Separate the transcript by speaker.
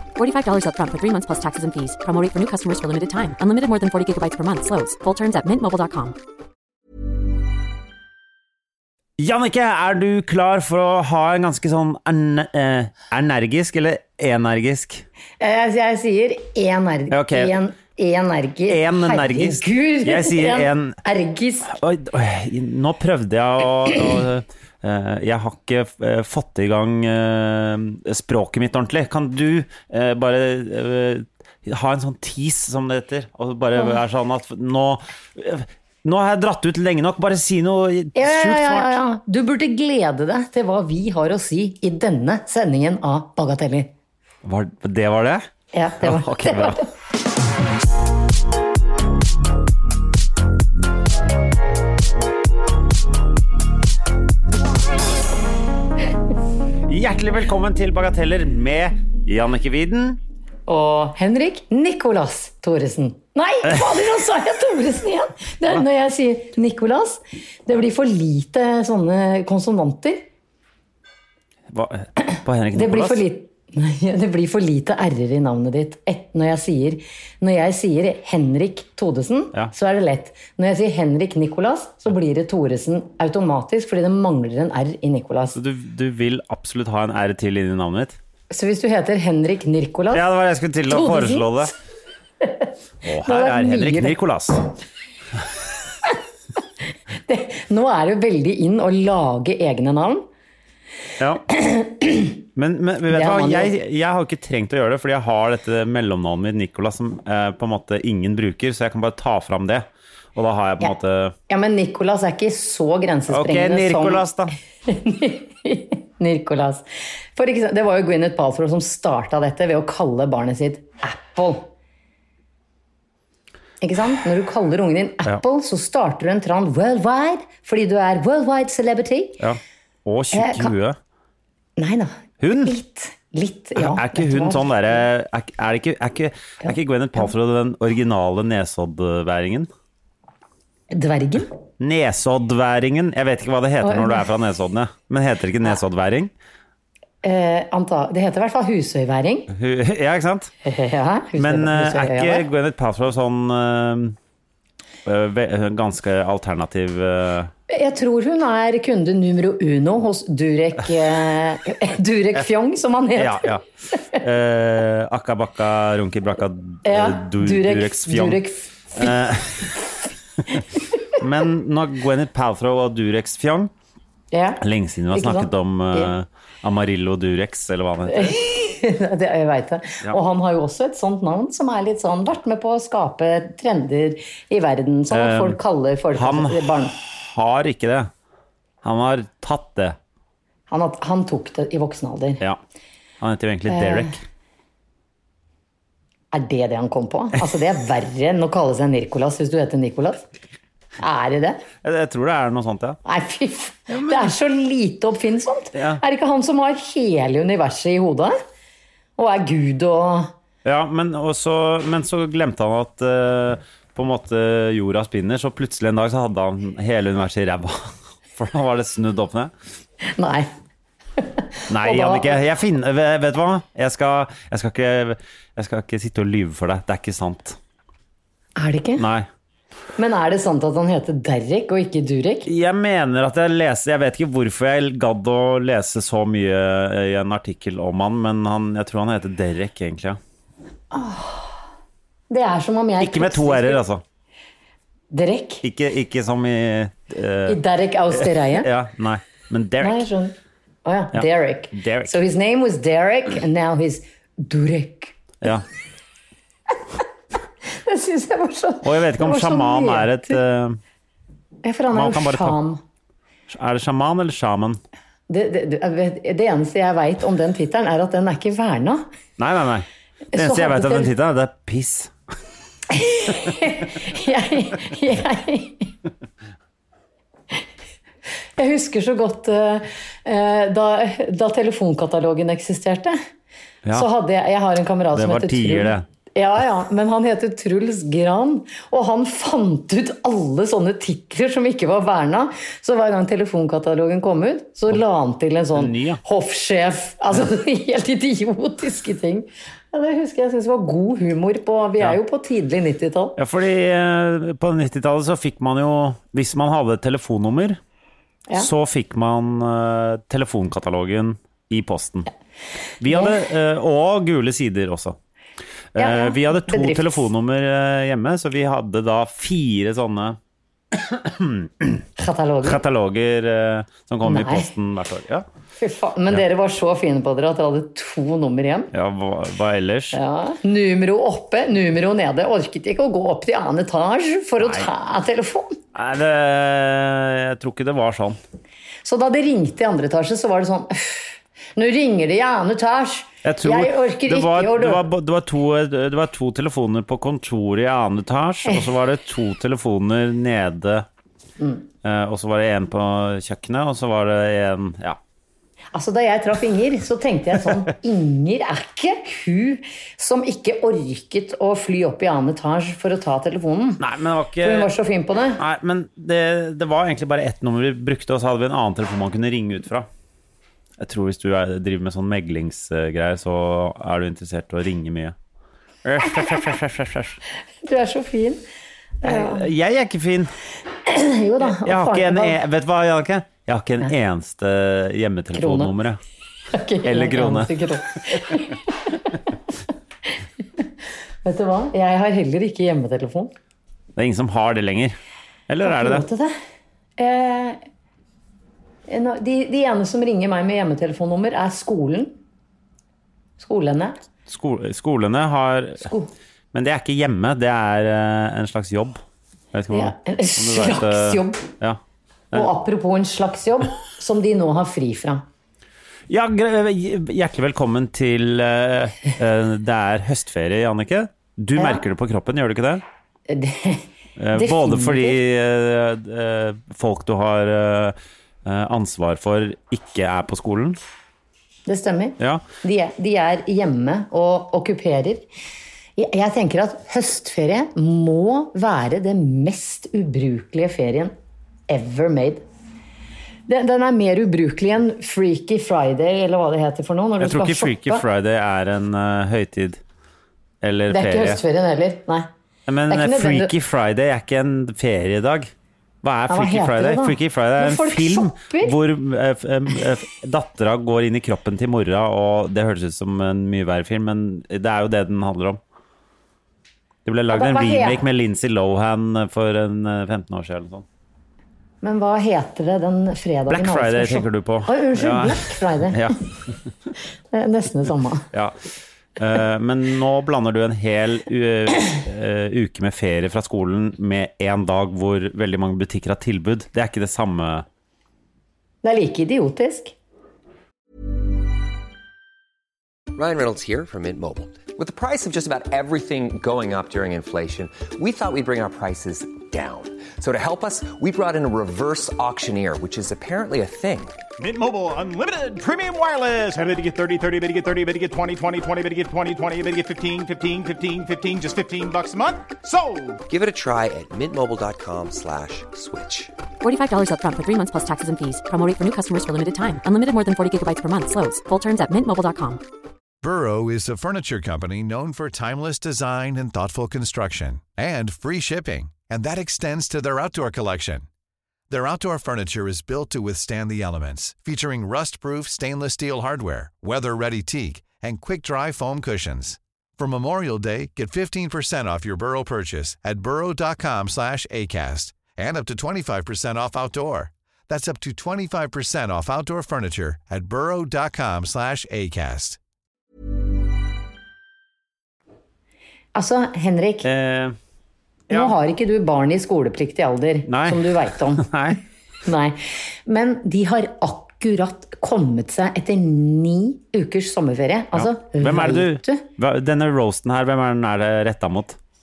Speaker 1: $45 upfront for three months plus taxes and fees. Promo rate for new customers for limited time. Unlimited more than 40 gigabytes per month. Slows. Full terms at mintmobile.com.
Speaker 2: Jannicke, er du klar for å ha en ganske sånn erne- eh, energisk, eller energisk?
Speaker 3: Jeg, jeg sier energ...
Speaker 2: Ja, ok.
Speaker 3: En, energi.
Speaker 2: En energisk.
Speaker 3: Herregud.
Speaker 2: Jeg sier en-
Speaker 3: Energisk.
Speaker 2: Oi, oi, nå prøvde jeg å, å eh, Jeg har ikke eh, fått i gang eh, språket mitt ordentlig. Kan du eh, bare eh, ha en sånn tease, som det heter, og bare være sånn at nå eh, Nå har jeg dratt ut lenge nok, bare si noe sjukt
Speaker 3: Ja, ja, ja, ja,
Speaker 2: smart.
Speaker 3: ja. Du burde glede deg til hva vi har å si i denne sendingen av Bagateller.
Speaker 2: Var, det var det?
Speaker 3: Ja, det var,
Speaker 2: Ah, Ok,
Speaker 3: det var
Speaker 2: bra. Hjertelig velkommen til Bagateller med Jannicke Widen.
Speaker 3: Og Henrik Nikolas Thoresen. Nei, fader, nå sa jeg Thoresen igjen! Det er når jeg sier Nikolas. Det blir for lite sånne konsonanter.
Speaker 2: Hva, på Henrik
Speaker 3: Det blir
Speaker 2: Nicolas?
Speaker 3: for lite Nei, det blir for lite r-er i navnet ditt. Et, når, jeg sier, når jeg sier Henrik Todesen,
Speaker 2: Ja.
Speaker 3: så er det lett. Når jeg sier Henrik Nikolas, så blir det Thoresen automatisk, fordi det mangler en r i Nikolas.
Speaker 2: Du, du vil absolutt ha en R til inni navnet ditt?
Speaker 3: Så hvis du heter Henrik Nirkolas
Speaker 2: Ja, det var det jeg skulle til å
Speaker 3: Trodde
Speaker 2: foreslå det. Og her
Speaker 3: vært
Speaker 2: er Henrik
Speaker 3: mye det.
Speaker 2: Nicolas.
Speaker 3: Nå er det jo veldig inn å lage egne navn.
Speaker 2: Ja. Men, men vet du
Speaker 3: Det har
Speaker 2: hva,
Speaker 3: man jo.
Speaker 2: jeg, jeg har jo ikke trengt å gjøre det, fordi jeg har dette mellomnavnet mitt, Nicolas, som eh, på en måte ingen bruker, så jeg kan bare ta fram det. Og da har jeg på en
Speaker 3: Ja.
Speaker 2: måte
Speaker 3: Ja, men Nikolas er ikke så
Speaker 2: Ok,
Speaker 3: grensesprengende
Speaker 2: Nicolas, da.
Speaker 3: sånn. som Nirkolas. For eksempel, det var jo Gwyneth Paltrow som starta dette ved å kalle barnet sitt Apple. Ikke sant? Når du kaller ungen din Apple, så starter du en tran worldwide fordi du er worldwide celebrity.
Speaker 2: Ja. Og
Speaker 3: Jeg
Speaker 2: tjukk i
Speaker 3: Eh, kan-
Speaker 2: huet.
Speaker 3: Nei da.
Speaker 2: Hun?
Speaker 3: Litt. Litt, ja.
Speaker 2: Er ikke
Speaker 3: vet du
Speaker 2: hun
Speaker 3: hva?
Speaker 2: sånn derre er, er, det ikke- er, ikke- er ikke Gwyneth Paltrow den originale nesoddværingen?
Speaker 3: Dvergen?
Speaker 2: Nesoddværingen. Jeg vet ikke hva det heter
Speaker 3: Oi.
Speaker 2: når du er fra Nesodden, jeg. men heter det ikke nesoddværing?
Speaker 3: Eh, anta, det heter i hvert fall husøyværing.
Speaker 2: Hu- Ja, ikke sant?
Speaker 3: Ja, husøy-
Speaker 2: Men eh, er
Speaker 3: husøyværing.
Speaker 2: ikke Gwyneth Paltrow sånn eh, eh, ve- eh, ganske alternativ eh,
Speaker 3: Jeg tror hun er kunde numero uno hos Durek eh, Durek Fjong, som han heter.
Speaker 2: Ja, ja. Eh, akka bakka runki brakka eh,
Speaker 3: Ja,
Speaker 2: du, Dureks fjong.
Speaker 3: Durek F-
Speaker 2: Men når Gwyneth Paltrow og Durex fjong
Speaker 3: ja.
Speaker 2: Lenge siden vi har
Speaker 3: Ikke
Speaker 2: snakket
Speaker 3: sant?
Speaker 2: om eh, Amarillo Durex, eller hva han heter.
Speaker 3: det, jeg vet det.
Speaker 2: Ja.
Speaker 3: Og han har jo også et sånt navn som er litt sånn Vært med på å skape trender i verden, som
Speaker 2: Eh,
Speaker 3: folk kaller folk
Speaker 2: han-
Speaker 3: barn.
Speaker 2: Har ikke det. Han har tatt det.
Speaker 3: Han, at- han tok det i voksen alder.
Speaker 2: Ja. Han heter jo
Speaker 3: Eh.
Speaker 2: egentlig Derek.
Speaker 3: Er det det han kom på? Altså Det er verre enn å kalle seg Nikolas hvis du heter Nikolas. Er det det?
Speaker 2: Jeg, jeg tror det er noe sånt, ja.
Speaker 3: Nei, fy f... Det er så lite oppfinnsomt.
Speaker 2: Ja.
Speaker 3: Er det ikke han som har hele universet i hodet? Og er gud og
Speaker 2: Ja, men, også, men så glemte han at eh, på en måte jorda spinner, så plutselig en dag så hadde han hele universet i ræva. For da var det snudd opp ned.
Speaker 3: Nei.
Speaker 2: Nei,
Speaker 3: Og da-
Speaker 2: Jannicke, jeg finner Vet vet du hva? Jeg skal, jeg, skal ikke, jeg skal ikke sitte og lyve for deg. Det er ikke sant.
Speaker 3: Er det ikke?
Speaker 2: Nei.
Speaker 3: Men er det sant at han heter Derek og ikke Durek?
Speaker 2: Jeg mener at jeg leste Jeg vet ikke hvorfor jeg gadd å lese så mye eh, i en artikkel om han, men han, jeg tror han heter Derek, egentlig. ja.
Speaker 3: Det er som om jeg
Speaker 2: Ikke med to r-er, altså.
Speaker 3: Derek?
Speaker 2: Ikke, ikke som i eh,
Speaker 3: I Derek Austereie?
Speaker 2: Ja, nei. Men
Speaker 3: Nei,
Speaker 2: Derek.
Speaker 3: jeg skjønner. sånn. Å ja. Derek.
Speaker 2: Derek.
Speaker 3: So his name was Derek, and now he's Durek.
Speaker 2: Ja.
Speaker 3: Det syns jeg var så
Speaker 2: Og jeg vet ikke om sjaman er et eh,
Speaker 3: Ja, for han
Speaker 2: Man
Speaker 3: er
Speaker 2: kan
Speaker 3: jo
Speaker 2: bare ta-
Speaker 3: sjam.
Speaker 2: Er det sjaman eller sjaman?
Speaker 3: Det, det, det, jeg vet- det eneste jeg veit om den tittelen, er at den er ikke verna.
Speaker 2: Nei, nei, nei. Det
Speaker 3: Så
Speaker 2: eneste jeg
Speaker 3: hadde
Speaker 2: vet om den
Speaker 3: dere-
Speaker 2: tittelen, er det er piss.
Speaker 3: Jeg, jeg, Jeg husker så godt eh, eh, da, da telefonkatalogen eksisterte.
Speaker 2: Ja.
Speaker 3: Så hadde jeg, jeg har en kamerat
Speaker 2: Det
Speaker 3: som
Speaker 2: var
Speaker 3: heter
Speaker 2: tider,
Speaker 3: Truls.
Speaker 2: det.
Speaker 3: Ja, ja, men han heter Truls Gran, og han fant ut alle sånne titler som ikke var verna. Så hver gang telefonkatalogen kom ut, så la han til en sånn
Speaker 2: En ny, ja.
Speaker 3: hoffsjef. Altså helt idiotiske ting. Ja, det husker jeg jeg syns var god humor på Vi er jo på tidlig 90-tall.
Speaker 2: Ja, fordi eh, på 90-tallet så fikk man jo Hvis man hadde et telefonnummer,
Speaker 3: Ja.
Speaker 2: så fikk man eh, telefonkatalogen i posten. Vi hadde, eh, og gule sider også. Eh,
Speaker 3: Ja, ja.
Speaker 2: Vi hadde to
Speaker 3: Bedrifts.
Speaker 2: telefonnummer eh, hjemme, så vi hadde da fire sånne
Speaker 3: Katalogen.
Speaker 2: kataloger eh, som kom i
Speaker 3: Nei.
Speaker 2: posten hvert år. Ja,
Speaker 3: Fy faen. Men dere var så fine på dere at dere hadde to nummer hjem.
Speaker 2: ja hva, hva ellers?
Speaker 3: Ja. Numero oppe, numero nede. Orket ikke å gå opp til annen etasje for å ta telefonen.
Speaker 2: Nei, det, jeg tror ikke det var sånn.
Speaker 3: Så da det ringte i andre etasje, så var det sånn «Øff, Nå ringer det i annen etasje!
Speaker 2: Jeg tror
Speaker 3: orker
Speaker 2: det var,
Speaker 3: ikke å
Speaker 2: det, var,
Speaker 3: løpe
Speaker 2: bo- det, var to, det var to telefoner på kontoret i annen etasje, og så var det to telefoner nede.
Speaker 3: Mm.
Speaker 2: Eh, og så var det en på kjøkkenet, og så var det en Ja.
Speaker 3: Altså, Da jeg traff Inger, så tenkte jeg sånn Inger er ikke hun som ikke orket å fly opp i annen etasje for å ta telefonen.
Speaker 2: Nei, men det var
Speaker 3: For hun
Speaker 2: ikke
Speaker 3: var så fin på det.
Speaker 2: Nei, men det, det var egentlig bare ett nummer vi brukte, og så hadde vi en annen telefon man kunne ringe ut fra. Jeg tror hvis du er, driver med sånn meglingsgreier, så er du interessert i å ringe mye. Æsj, æsj, æsj, æsj, æsj, æsj.
Speaker 3: Du er så fin.
Speaker 2: Jeg er ikke fin.
Speaker 3: Jo da.
Speaker 2: Jeg har
Speaker 3: og
Speaker 2: ikke en,
Speaker 3: faren
Speaker 2: e- vet du hva, Jannicke? Jeg har ikke en eneste hjemmetelefonnummer. jeg.
Speaker 3: var ikke
Speaker 2: eller
Speaker 3: en
Speaker 2: krone.
Speaker 3: eneste krone. Vet du hva? Jeg har heller ikke hjemmetelefon.
Speaker 2: Det er ingen som har det lenger. Eller er det
Speaker 3: Råd
Speaker 2: det?
Speaker 3: til det. Eh, nå- de, de ene som ringer meg med hjemmetelefonnummer, er skolen. Skolene.
Speaker 2: Sko skolene har
Speaker 3: Sko
Speaker 2: Men det er ikke hjemme, det er eh, en slags jobb. Jeg vet ikke
Speaker 3: ja,
Speaker 2: hvordan- om
Speaker 3: en
Speaker 2: du vet,
Speaker 3: slags
Speaker 2: eh,
Speaker 3: jobb.
Speaker 2: Ja.
Speaker 3: Og apropos en slags jobb, som de nå har fri fra.
Speaker 2: ja, gre- eh, hjertelig velkommen til eh, eh, Det er høstferie, Jannicke. Du merker det på kroppen, gjør du ikke det?
Speaker 3: Det,
Speaker 2: Eh, Både fordi eh, eh, folk du har eh, eh, ansvar for, ikke er på skolen.
Speaker 3: det stemmer.
Speaker 2: Ja.
Speaker 3: De er, de er hjemme og okkuperer. Jeg, jeg tenker at høstferie må være den mest ubrukelige ferien ever made. Den, den er mer ubrukelig enn Freaky Friday, eller hva det heter for noe. Når du
Speaker 2: Jeg tror
Speaker 3: skal
Speaker 2: ikke Freaky
Speaker 3: shoppe.
Speaker 2: Friday er en eh, høytid eller
Speaker 3: Det er ikke
Speaker 2: ferie.
Speaker 3: høstferien heller. Nei.
Speaker 2: Men
Speaker 3: Det er ikke
Speaker 2: eh,
Speaker 3: nødvendig-
Speaker 2: Freaky Friday er ikke en feriedag. Hva er
Speaker 3: Ja, hva
Speaker 2: Freaky
Speaker 3: heter det
Speaker 2: Friday?
Speaker 3: da?
Speaker 2: Freaky Friday
Speaker 3: Men
Speaker 2: er en
Speaker 3: folk
Speaker 2: film
Speaker 3: shopper.
Speaker 2: hvor eh, f- em, eh, f- dattera går inn i kroppen til mora, og det høres ut som en mye verre film, men det er jo det den handler om. Det ble lagd
Speaker 3: Ja,
Speaker 2: en
Speaker 3: hva- hva heter-
Speaker 2: remake med Lincy Lohan for en eh, 15 år siden. Eller noe sånt.
Speaker 3: Men hva heter det den fredagen
Speaker 2: Black
Speaker 3: alle
Speaker 2: Friday
Speaker 3: skal
Speaker 2: tenker
Speaker 3: shoppe?
Speaker 2: du på.
Speaker 3: Oi, unnskyld.
Speaker 2: Ja.
Speaker 3: Black Friday.
Speaker 2: Ja,
Speaker 3: Det er Nesten det samme.
Speaker 2: ja. Eh, men nå blander du en hel u eh, uke med ferie fra skolen med én dag hvor veldig mange butikker har tilbud. Det er ikke det samme.
Speaker 3: Det er like idiotisk.
Speaker 4: Ryan Reynolds here from Mint Mobile. With the price of just about everything going up during inflation, we thought we'd bring our prices down. So to help us, we brought in a reverse auctioneer, which is apparently a thing.
Speaker 5: Mint Mobile unlimited premium wireless. Ready to get 30, 30, bet you get 30, bet you get 20, 20, 20, bet you get 20, 20, bet you get 15, 15, 15, 15, just 15 bucks a month. So,
Speaker 4: Give it a try at mintmobile.com slash switch.
Speaker 1: $45 up front for three months plus taxes and fees. Promo rate for new customers for limited time. Unlimited more than 40 gigabytes per month. Slows. Full terms at mintmobile.com.
Speaker 6: Burrow is a furniture company known for timeless design and thoughtful construction and free shipping, and that extends to their outdoor collection. Their outdoor furniture is built to withstand the elements, featuring rust-proof stainless steel hardware, weather-ready teak, and quick-dry foam cushions. For Memorial Day, get 15% off your Burrow purchase at burrow.com/acast and up to 25% off outdoor. That's up to 25% off outdoor furniture at burrow.com/acast.
Speaker 3: Altså, Henrik,
Speaker 2: Eh,
Speaker 3: nå har ikke du barn i skolepliktig alder,
Speaker 2: Nei.
Speaker 3: som du veit om.
Speaker 2: nei.
Speaker 3: Nei. Men de har akkurat kommet seg etter ni ukers sommerferie. Altså,
Speaker 2: Hvem er det
Speaker 3: vet
Speaker 2: du Hva- Denne roasten her, hvem er den er det retta mot?